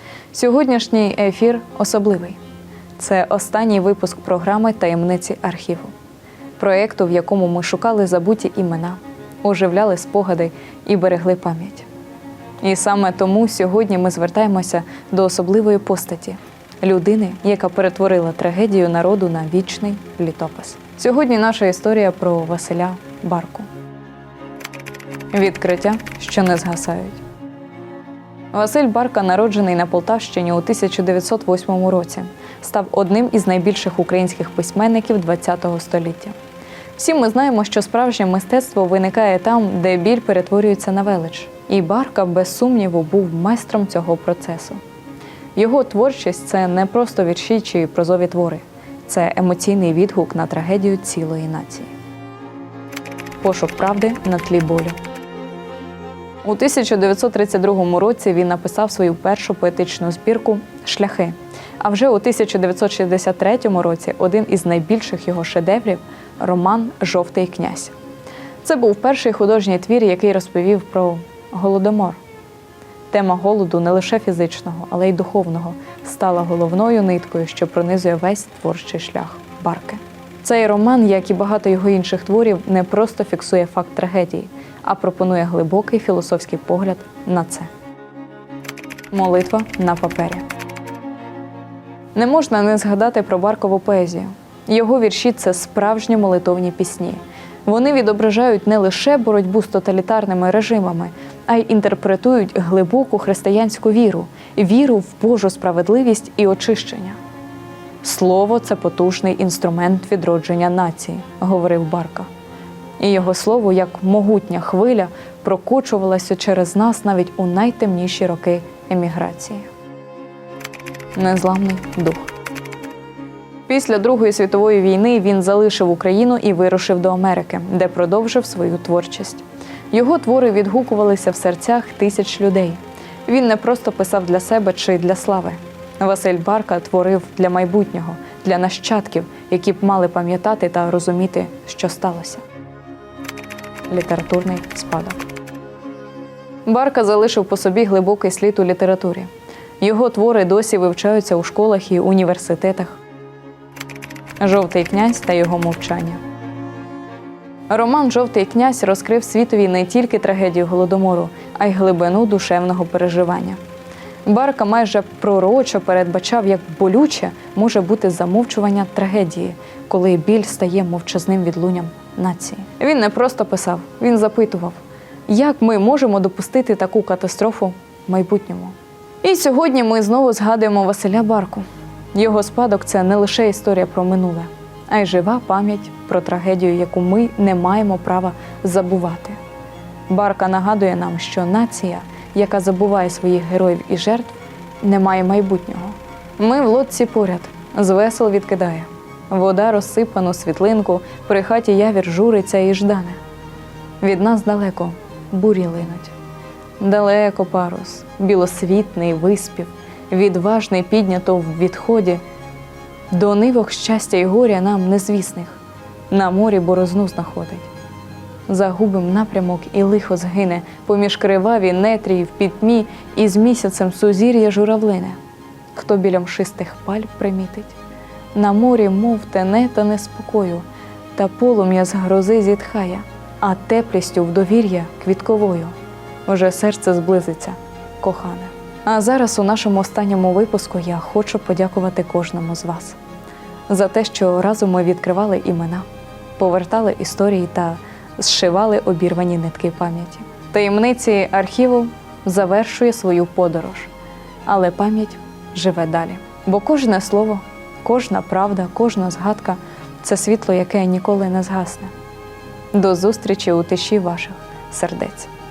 Сьогоднішній ефір особливий. Це останній випуск програми Таємниці архіву, проєкту, в якому ми шукали забуті імена, оживляли спогади і берегли пам'ять. І саме тому сьогодні ми звертаємося до особливої постаті людини, яка перетворила трагедію народу на вічний літопис. Сьогодні наша історія про Василя Барку. Відкриття, що не згасають. Василь Барка, народжений на Полтавщині у 1908 році, став одним із найбільших українських письменників ХХ століття. Всі ми знаємо, що справжнє мистецтво виникає там, де біль перетворюється на велич. І Барка, без сумніву, був майстром цього процесу. Його творчість це не просто вірші чи прозові твори, це емоційний відгук на трагедію цілої нації. Пошук правди на тлі болю. У 1932 році він написав свою першу поетичну збірку Шляхи. А вже у 1963 році один із найбільших його шедеврів роман Жовтий князь. Це був перший художній твір, який розповів про голодомор. Тема голоду не лише фізичного, але й духовного стала головною ниткою, що пронизує весь творчий шлях Барки. Цей роман, як і багато його інших творів, не просто фіксує факт трагедії, а пропонує глибокий філософський погляд на це. Молитва на папері. Не можна не згадати про Баркову поезію. Його вірші це справжні молитовні пісні. Вони відображають не лише боротьбу з тоталітарними режимами, а й інтерпретують глибоку християнську віру, віру в Божу справедливість і очищення. Слово це потужний інструмент відродження нації, говорив Барка. І його слово, як могутня хвиля, прокочувалося через нас навіть у найтемніші роки еміграції. Незламний дух. Після Другої світової війни він залишив Україну і вирушив до Америки, де продовжив свою творчість. Його твори відгукувалися в серцях тисяч людей. Він не просто писав для себе чи для слави. Василь Барка творив для майбутнього, для нащадків, які б мали пам'ятати та розуміти, що сталося. Літературний спадок. Барка залишив по собі глибокий слід у літературі. Його твори досі вивчаються у школах і університетах. Жовтий князь та його мовчання. Роман Жовтий князь розкрив світові не тільки трагедію голодомору, а й глибину душевного переживання. Барка майже пророчо передбачав, як болюче може бути замовчування трагедії, коли біль стає мовчазним відлунням нації. Він не просто писав, він запитував, як ми можемо допустити таку катастрофу в майбутньому. І сьогодні ми знову згадуємо Василя Барку. Його спадок це не лише історія про минуле, а й жива пам'ять про трагедію, яку ми не маємо права забувати. Барка нагадує нам, що нація, яка забуває своїх героїв і жертв, не має майбутнього. Ми в лодці поряд, з весел відкидає. Вода розсипану світлинку, при хаті явір журиться і ждане. Від нас далеко бурі линуть. Далеко парус, білосвітний виспів, відважний піднято в відході. До нивок щастя й горя нам незвісних, на морі борозну знаходить. Загубим напрямок і лихо згине, поміж криваві нетрії в пітьмі і з місяцем сузір'я журавлине. Хто біля мшистих паль примітить, на морі, мов тене та неспокою, та полум'я з грози зітхає, а теплістю в довір'я квітковою. Уже серце зблизиться, кохане. А зараз у нашому останньому випуску я хочу подякувати кожному з вас за те, що разом ми відкривали імена, повертали історії та зшивали обірвані нитки пам'яті. Таємниці архіву завершує свою подорож, але пам'ять живе далі. Бо кожне слово, кожна правда, кожна згадка це світло, яке ніколи не згасне. До зустрічі у тиші ваших сердець.